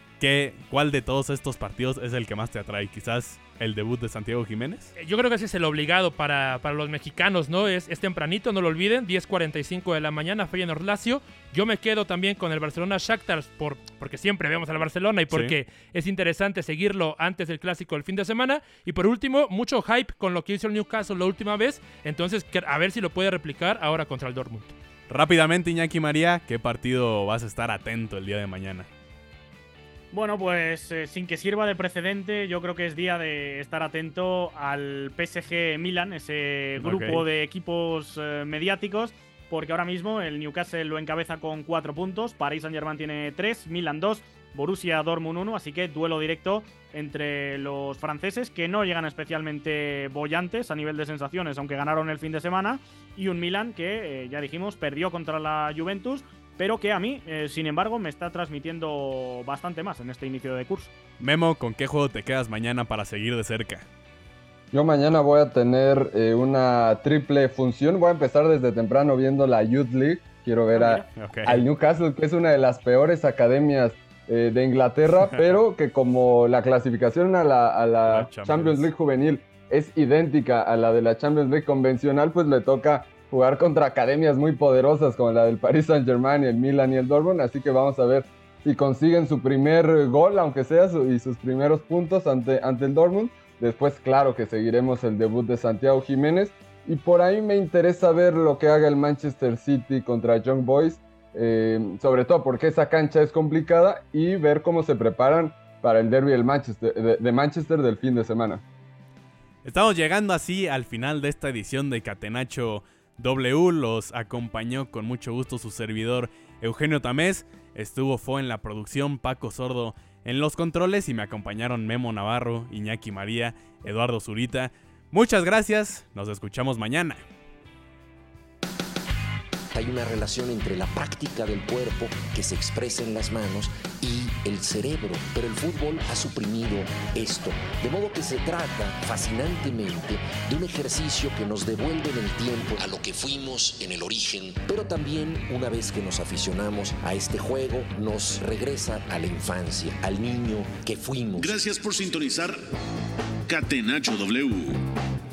¿Cuál de todos estos partidos es el que más te atrae? Quizás el debut de Santiago Jiménez. Eh, yo creo que ese es el obligado para, para los mexicanos, ¿no? Es, es, tempranito, no lo olviden, 10.45 de la mañana, Feyenoord Lazio. Yo me quedo también con el Barcelona Shakhtar por, porque siempre vemos al Barcelona y porque es interesante seguirlo antes del clásico del fin de semana. Y por último, mucho hype con lo que hizo el Newcastle la última vez. Entonces, a ver si lo puede replicar ahora contra el Dortmund. Rápidamente, Iñaki María, ¿qué partido vas a estar atento el día de mañana? Bueno, pues eh, sin que sirva de precedente, yo creo que es día de estar atento al PSG Milan, ese grupo de equipos eh, mediáticos, porque ahora mismo el Newcastle lo encabeza con cuatro puntos, Paris Saint-Germain tiene tres, Milan dos, Borussia Dortmund uno, así que duelo directo entre los franceses que no llegan especialmente bollantes a nivel de sensaciones, aunque ganaron el fin de semana, y un Milan que, eh, ya dijimos, perdió contra la Juventus, pero que a mí, eh, sin embargo, me está transmitiendo bastante más en este inicio de curso. Memo, ¿con qué juego te quedas mañana para seguir de cerca? Yo mañana voy a tener eh, una triple función. Voy a empezar desde temprano viendo la Youth League. Quiero ver ah, a, al Newcastle, que es una de las peores academias eh, de Inglaterra, pero que como la clasificación a la, Champions League juvenil es idéntica a la de la Champions League convencional, pues le toca jugar contra academias muy poderosas como la del Paris Saint Germain, el Milan y el Dortmund, así que vamos a ver si consiguen su primer gol, aunque sea, y sus primeros puntos ante, ante el Dortmund. Después, claro que seguiremos el debut de Santiago Jiménez. Y por ahí me interesa ver lo que haga el Manchester City contra Young Boys, eh, sobre todo porque esa cancha es complicada y ver cómo se preparan para el derby de Manchester del fin de semana. Estamos llegando así al final de esta edición de Catenacho W los acompañó con mucho gusto su servidor Eugenio Tamés. Estuvo fue en la producción Paco Sordo en los controles y me acompañaron Memo Navarro, Iñaki María, Eduardo Zurita. Muchas gracias, nos escuchamos mañana hay una relación entre la práctica del cuerpo que se expresa en las manos y el cerebro, pero el fútbol ha suprimido esto, de modo que se trata fascinantemente de un ejercicio que nos devuelve en el tiempo a lo que fuimos en el origen, pero también una vez que nos aficionamos a este juego, nos regresa a la infancia, al niño que fuimos. Gracias por sintonizar Catenacho W.